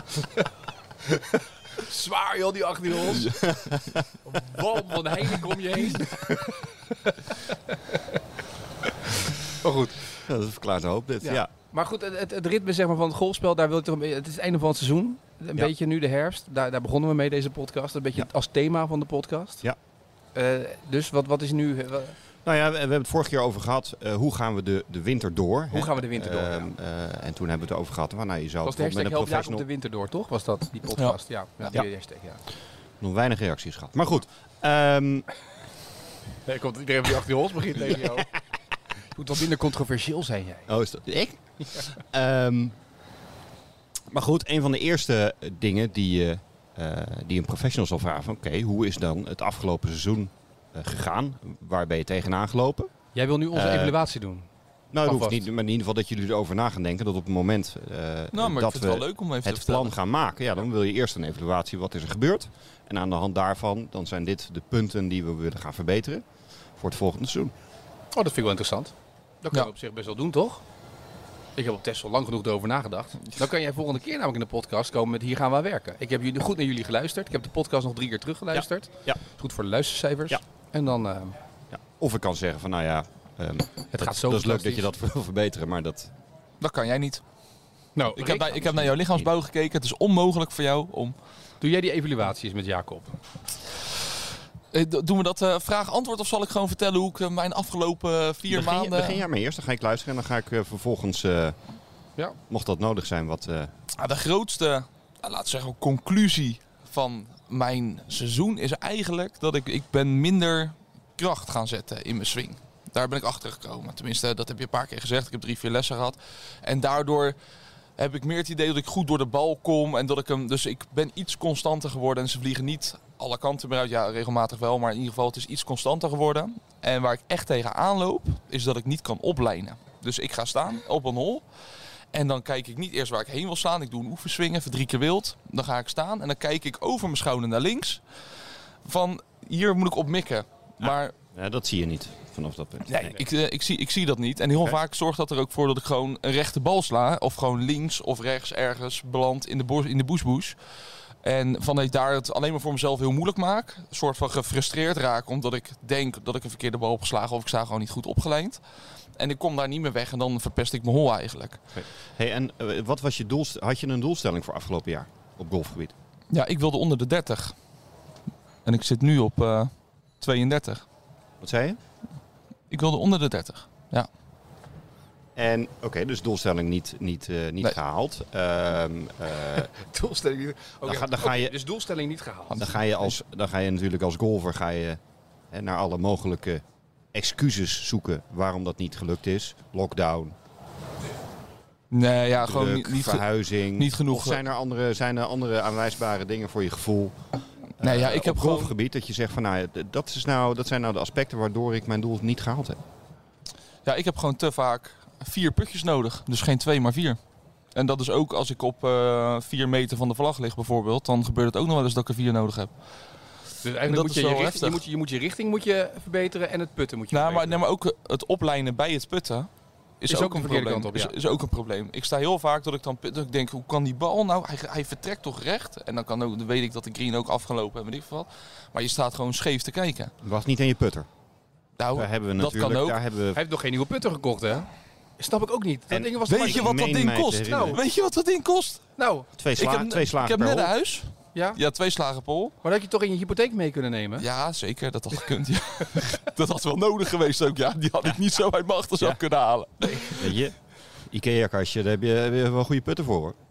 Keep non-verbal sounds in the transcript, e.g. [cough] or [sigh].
Zwaar joh, die 18 holes. Bom, van heen kom je [laughs] heen. Maar Oh, goed, Ja, dat verklaart een hoop dit. Ja. Ja. Maar goed, het, het, het ritme zeg maar, van het golfspel, daar wil ik toch, een beetje- het is het einde van het seizoen. Een Ja. beetje nu de herfst. Daar, daar begonnen we mee deze podcast. Een beetje als thema van de podcast. Ja. Eh, dus wat, wat is nu... eh, wa- Nou ja, we, we hebben het vorige keer over gehad. eh, hoe gaan we de, de winter door? hoe hè? gaan we de winter door? ja? Ehm, eh, en toen hebben we het over gehad. van, nou, je zou was de bijvoorbeeld met hashtag een Help Jacob de professional winter door, toch? Was dat die podcast? Ja, ja, Ja. die hashtag, ja. nog weinig reacties gehad. Maar goed, ehm, Nee, komt iedereen die achter je hols begint tegen jou. moet wat minder controversieel zijn jij. Oh, is dat ik? Ehm, maar goed, een van de eerste eh, dingen die, je, eh, die een professional zal vragen: van, oké, hoe is dan het afgelopen seizoen eh, gegaan? Waar ben je tegenaan gelopen? Jij wil nu onze Eh, evaluatie doen. Nou, dat hoeft Alvast. niet, maar in ieder geval dat jullie erover na gaan denken. Dat op het moment eh, Nou, maar ik dat vind we het wel leuk om even te het vertellen. plan gaan maken, ja, dan wil je eerst een evaluatie. Wat is er gebeurd? En aan de hand daarvan, dan zijn dit de punten die we willen gaan verbeteren voor het volgende seizoen. Oh, dat vind ik wel interessant. Dat kan Ja. je op zich best wel doen, toch? Ik heb op Tesla lang genoeg erover nagedacht. Dan kan jij volgende keer namelijk in de podcast komen met hier gaan we aan werken. Ik heb jullie goed naar jullie geluisterd. Ik heb de podcast nog drie keer teruggeluisterd. Ja. Is Goed voor de luistercijfers. Ja. En dan, eh, Ja. Of ik kan zeggen van, nou ja, ehm, het dat, gaat zo dat is leuk dat je fantastisch. dat [laughs] wil verbeteren, maar dat Dat kan jij niet. Nou, Ik Rick, heb, naar, ik heb naar jouw lichaamsbouw gekeken. Het is onmogelijk voor jou om... doe jij die evaluaties met Jacob? Eh, do- Doen we dat eh, vraag-antwoord of zal ik gewoon vertellen hoe ik eh, mijn afgelopen vier begin, maanden... Begin jij maar eerst, dan ga ik luisteren en dan ga ik eh, vervolgens, eh, Ja. mocht dat nodig zijn, wat... eh, Nou, de grootste, nou, laten we zeggen, conclusie van mijn seizoen is eigenlijk dat ik, ik ben minder kracht gaan zetten in mijn swing. Daar ben ik achter gekomen. Tenminste, dat heb je een paar keer gezegd. Ik heb drie, vier lessen gehad. En daardoor heb ik meer het idee dat ik goed door de bal kom. En dat ik hem, dus ik ben iets constanter geworden. En ze vliegen niet alle kanten meer uit. Ja, regelmatig wel. Maar in ieder geval, het is iets constanter geworden. En waar ik echt tegen aanloop, is dat ik niet kan oplijnen. Dus ik ga staan op een hol. En dan kijk ik niet eerst waar ik heen wil slaan. Ik doe een oefenswing, even drie keer wild. Dan ga ik staan en dan kijk ik over mijn schouder naar links. Van hier moet ik op mikken. Maar ja, dat zie je niet vanaf dat punt. nee, Ik, eh, ik, zie, ik zie dat niet. En heel Oké. vaak zorgt dat er ook voor dat ik gewoon een rechte bal sla. Of gewoon links of rechts ergens beland in de, bos, in de bushbush. En vanuit daar het alleen maar voor mezelf heel moeilijk maak. Een soort van gefrustreerd raak. Omdat ik denk dat ik een verkeerde bal heb geslagen. Of ik sta gewoon niet goed opgeleind. En ik kom daar niet meer weg. En dan verpest ik mijn hol eigenlijk. Hey, en eh, wat was je doelst had je een doelstelling voor afgelopen jaar op golfgebied? Ja, ik wilde onder de 30. En ik zit nu op eh, 32. Wat zei je? Ik wilde onder de 30. En oké, dus doelstelling niet, niet, eh, niet Nee. gehaald. Ehm, eh, [laughs] Doelstelling niet. Oké, Dan ga- dan ga oké, je- Dus doelstelling niet gehaald. dan, ga je als, dan ga je natuurlijk als golfer ga je, hè, naar alle mogelijke excuses zoeken waarom dat niet gelukt is. Lockdown, Nee, ja, druk, gewoon niet, niet ge- verhuizing. niet genoeg. Of zijn er, andere, zijn er andere aanwijsbare dingen voor je gevoel? Nee, ja, eh, ik heb op gewoon- golfgebied dat je zegt van nou, ja, d- dat, is nou, dat zijn nou de aspecten waardoor ik mijn doel niet gehaald heb. Ja, ik heb gewoon te vaak vier putjes nodig. Dus geen twee, maar vier. En dat is ook als ik op eh, vier meter van de vlag lig bijvoorbeeld. Dan gebeurt het ook nog wel eens dat ik er vier nodig heb. Dus eigenlijk Dat moet is je je, wel richting, heftig. je, moet je, je moet je richting moet je verbeteren en het putten moet je Nou, maar, verbeteren. nee, maar ook het oplijnen bij het putten is, Is ook, ook de een verkeerde probleem. kant op, ja. is, is ook een probleem. Ik sta heel vaak dat ik dan put, dat ik denk, hoe kan die bal nou? Hij, hij vertrekt toch recht? En dan, kan ook, dan weet ik dat de green ook afgelopen en weet ik veel wat. Maar je staat gewoon scheef te kijken. Was niet in je putter. Nou, Daar hebben we dat natuurlijk. kan ook. Daar hebben we Hij heeft nog geen nieuwe putter gekocht, hè? Snap ik ook niet. Dat En ding was Weet je ik wat dat meen mij ding te kost? herinneren. Nou, weet je wat dat ding kost? Nou, twee, sla ik heb, twee ik slagen heb per net een hol. huis. ja. Ja, twee slagen pol. Maar dat je toch in je hypotheek mee kunnen nemen? Ja, zeker. Dat had gekund. Ja. [laughs] dat had wel nodig geweest ook. Ja, die had ik niet zo uit mijn achterzak kunnen halen. Weet je, Ikea-kastje, daar heb je, heb je wel goede putten voor. hoor.